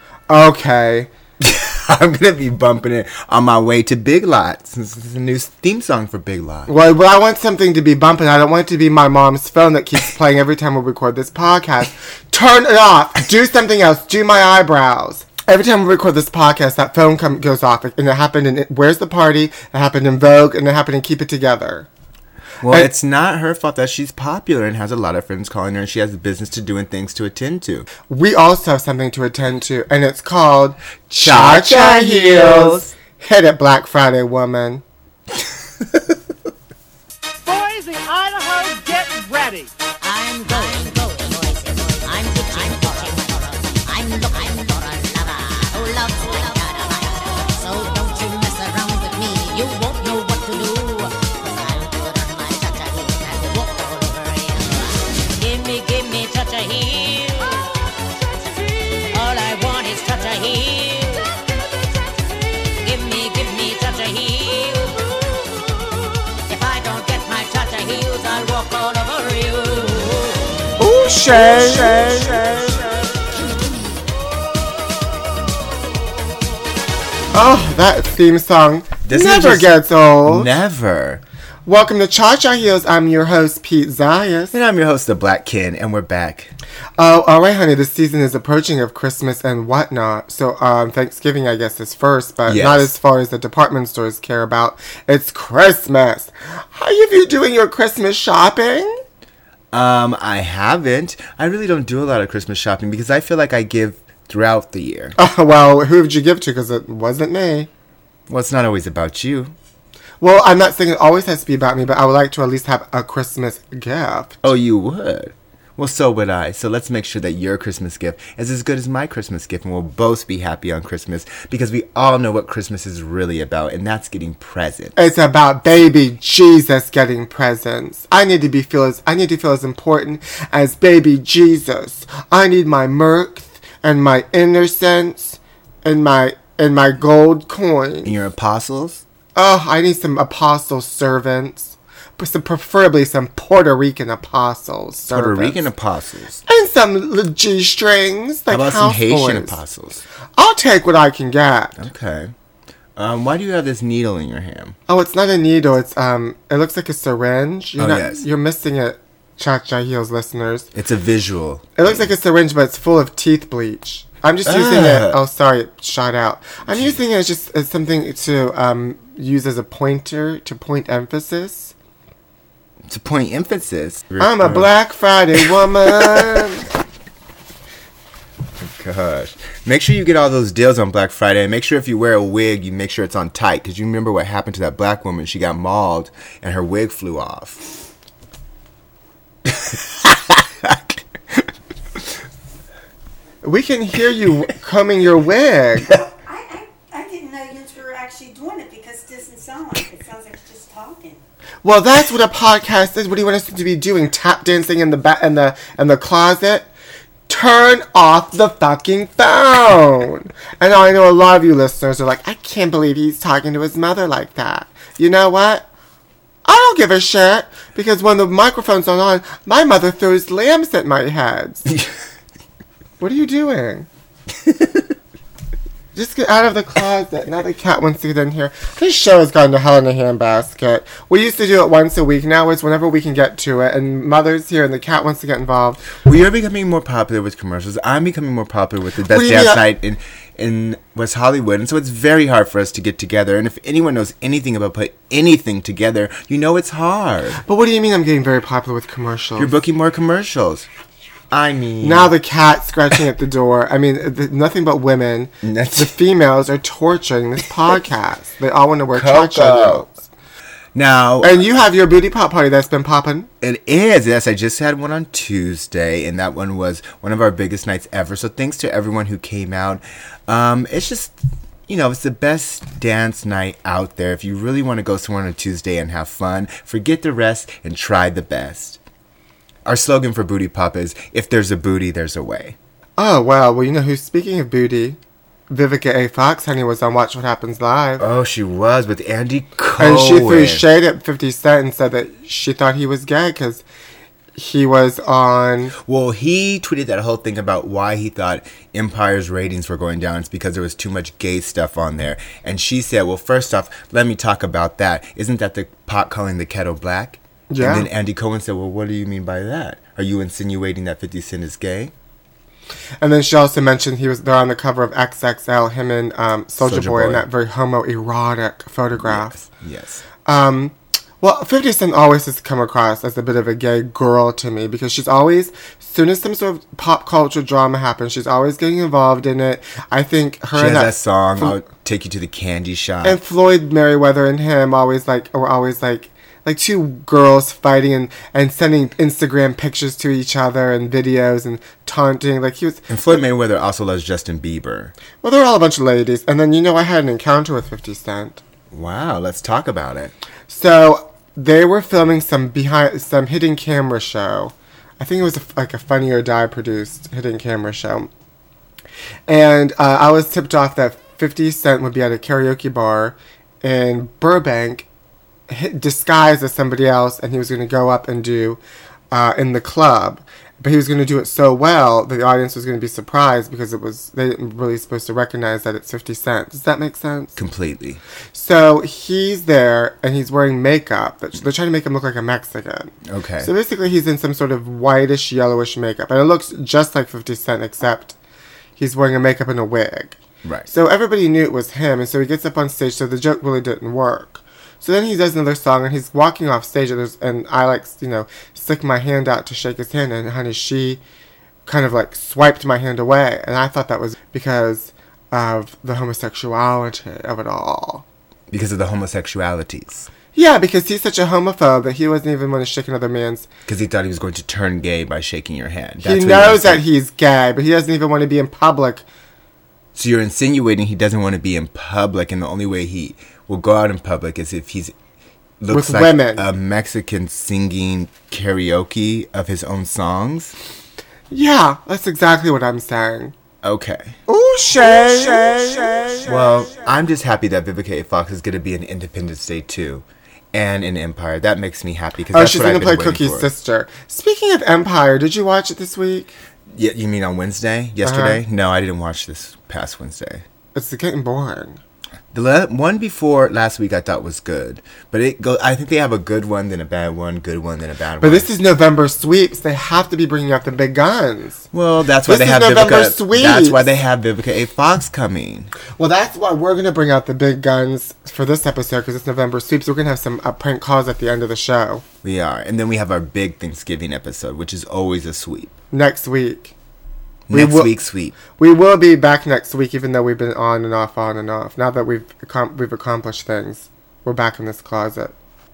Okay. I'm gonna be bumping it on my way to Big Lots. This is a new theme song for Big Lots. Well, well, I want something to be bumping. I don't want it to be my mom's phone that keeps playing every time we record this podcast. Turn it off. Do something else. Do my eyebrows. Every time we record this podcast, that phone come, goes off, and it happened in Where's the Party? It happened in Vogue, and it happened in Keep It Together. Well, I- it's not her fault that she's popular and has a lot of friends calling her, and she has business to do and things to attend to. We also have something to attend to, and it's called Cha Cha Heels. Hit it, Black Friday woman. Boys in Idaho, get ready. I'm going, going, voices. I'm pitching, pitching my horrors. I'm looking for a lover who loves like dynamite. So don't you mess around with me. You won't know what to do. 'Cause I'll put on my cha-cha heels and walk all over you. Give me, give me cha-cha heels. All I want is cha-cha heels. Give me, give me cha-cha heels. If I don't get my cha-cha heels, I'll walk all over you. Ooh, Shay. Oh, that theme song This is never just- gets old. Never. Welcome to Cha Cha Heels. I'm your host, Pete Zayas. And I'm your host, the Black Kin, and we're back. Oh, all right, honey. The season is approaching of Christmas and whatnot. So, um, Thanksgiving, I guess, is first, but Yes. not as far as the department stores care about. It's Christmas. How you you doing your Christmas shopping? Um, I haven't. I really don't do a lot of Christmas shopping because I feel like I give throughout the year. Oh, well, who did you give to? Because it wasn't me. Well, it's not always about you. Well, I'm not saying it always has to be about me, but I would like to at least have a Christmas gift. Oh, you would. Well, so would I. So let's make sure that your Christmas gift is as good as my Christmas gift, and we'll both be happy on Christmas because we all know what Christmas is really about, and that's getting presents. It's about baby Jesus getting presents. I need to be feel as I need to feel as important as baby Jesus. I need my mirth and my innocence and my and my gold And coin. your apostles? Oh, I need some apostle servants, some, preferably some Puerto Rican apostles. Puerto servants. Rican apostles. and some G strings How like about some house Haitian boys. apostles? I'll take what I can get. Okay. Um, why do you have this needle in your hand? Oh, it's not a needle. It's um, it looks like a syringe. You're Oh, not, yes. you're missing it, Cha Cha Heels listeners. It's a visual. It looks like a syringe, but it's full of teeth bleach. I'm just using Ah. it. Oh, sorry, it shot out. I'm using it as just as something to um use as a pointer to point emphasis. To point emphasis. I'm a Black Friday woman. Gosh. Make sure you get all those deals on Black Friday. And make sure if you wear a wig, you make sure it's on tight. Because you remember what happened to that black woman? She got mauled and her wig flew off. we can hear you combing your wig. I, I, I didn't know you were actually doing it because it doesn't sound like it. It sounds like you're just talking. Well, that's what a podcast is. What do you want us to be doing? Tap dancing in the ba- in the in the closet? Turn off the fucking phone. and I know a lot of you listeners are like, I can't believe he's talking to his mother like that. You know what? I don't give a shit because when the microphone's not on, my mother throws lamps at my head. what are you doing? Just get out of the closet. Now the cat wants to get in here. This show has gone to hell in a handbasket. We used to do it once a week. Now it's whenever we can get to it. And mother's here, and the cat wants to get involved. Well, you're becoming more popular with commercials. I'm becoming more popular with the best do you jazz mean? night in, in West Hollywood. And so it's very hard for us to get together. And if anyone knows anything about put anything together, you know it's hard. But what do you mean I'm getting very popular with commercials? You're booking more commercials. I mean, Now the cat scratching at the door. I mean, the, nothing but women. That's- the females are torturing this podcast. They all want to wear Coco. cha ropes. now And you have your beauty pop party that's been popping. It is. Yes, I just had one on Tuesday, and that one was one of our biggest nights ever. So thanks to everyone who came out. Um, it's just, you know, it's the best dance night out there. If you really want to go somewhere on a Tuesday and have fun, forget the rest and try the best. Our slogan for Booty Pop is if there's a booty, there's a way. Oh wow. Well, you know who's speaking of booty? Vivica A. Fox, honey, was on Watch What Happens Live. Oh, she was with Andy Cohen. and she threw shade at 50 Cent and said that she thought he was gay because he was on. Well, he tweeted that whole thing about why he thought Empire's ratings were going down. It's because there was too much gay stuff on there. And she said, Well, first off, let me talk about that. Isn't that the pot calling the kettle black? Yeah. And then Andy Cohen said, Well, what do you mean by that? Are you insinuating that 50 Cent is gay? And then she also mentioned he was there on the cover of XXL, him and um, Soldier Soulja Boy, in Boy. that very homoerotic photograph. Yes. Um, well, 50 Cent always has come across as a bit of a gay girl to me because she's always, soon as some sort of pop culture drama happens, she's always getting involved in it. I think her She and has that, that song, Flo- I'll Take You to the Candy Shop. and Floyd Merriweather and him always like were always like like two girls fighting and, and sending Instagram pictures to each other and videos and taunting. Like he was and Floyd Mayweather also loves Justin Bieber. well, they're all a bunch of ladies. And then you know I had an encounter with Fifty Cent. Wow, let's talk about it. So they were filming some behind some hidden camera show. I think it was a, like a Funny or Die produced hidden camera show, and uh, I was tipped off that Fifty Cent would be at a karaoke bar in Burbank, hi- disguised as somebody else, and he was going to go up and do uh, in the club. But he was going to do it so well that the audience was going to be surprised because it was they didn't really supposed to recognize that it's Fifty Cent. Does that make sense? Completely. So he's there and he's wearing makeup. that- They're trying to make him look like a Mexican. Okay. So basically, he's in some sort of whitish, yellowish makeup. And it looks just like 50 Cent, except he's wearing a makeup and a wig. Right. So everybody knew it was him. And so he gets up on stage. So the joke really didn't work. So then he does another song and he's walking off stage. And, there's, and I, like, you know, stick my hand out to shake his hand. And honey, she kind of like swiped my hand away. And I thought that was because of the homosexuality of it all. Because of the homosexualities. Yeah, because he's such a homophobe that he wasn't even want to shake another man's. Because he thought he was going to turn gay by shaking your hand. he what knows said. that he's gay, but he doesn't even want to be in public. So you're insinuating he doesn't want to be in public, and the only way he will go out in public is if he's looks With like women. a Mexican singing karaoke of his own songs. Yeah, that's exactly what I'm saying. Okay. Ooh, Shay. Shay, Well, I'm just happy that Vivica A. Fox is going to be in Independence Day too, and in Empire. That makes me happy because Oh, that's she's what gonna I've play been waiting Cookie's for. sister. Speaking of Empire, did you watch it this week? Yeah, you mean on Wednesday? Yesterday? Uh-huh. No, I didn't watch this past Wednesday. It's getting boring. The le- one before last week I thought was good, but it go. I think they have a good one, then a bad one, good one, then a bad But one. this is November sweeps. They have to be bringing out the big guns. Well, that's why This they is have November Vivica. Sweet. That's why they have Vivica A. Fox coming. Well, that's why we're going to bring out the big guns for this episode because it's November sweeps. We're going to have some uh, prank calls at the end of the show We are, and then we have our big Thanksgiving episode, which is always a sweep. next week. Next will- week's sweep. We will be back next week, even though we've been on and off, on and off. Now that we've accom- we've accomplished things, we're back in this closet.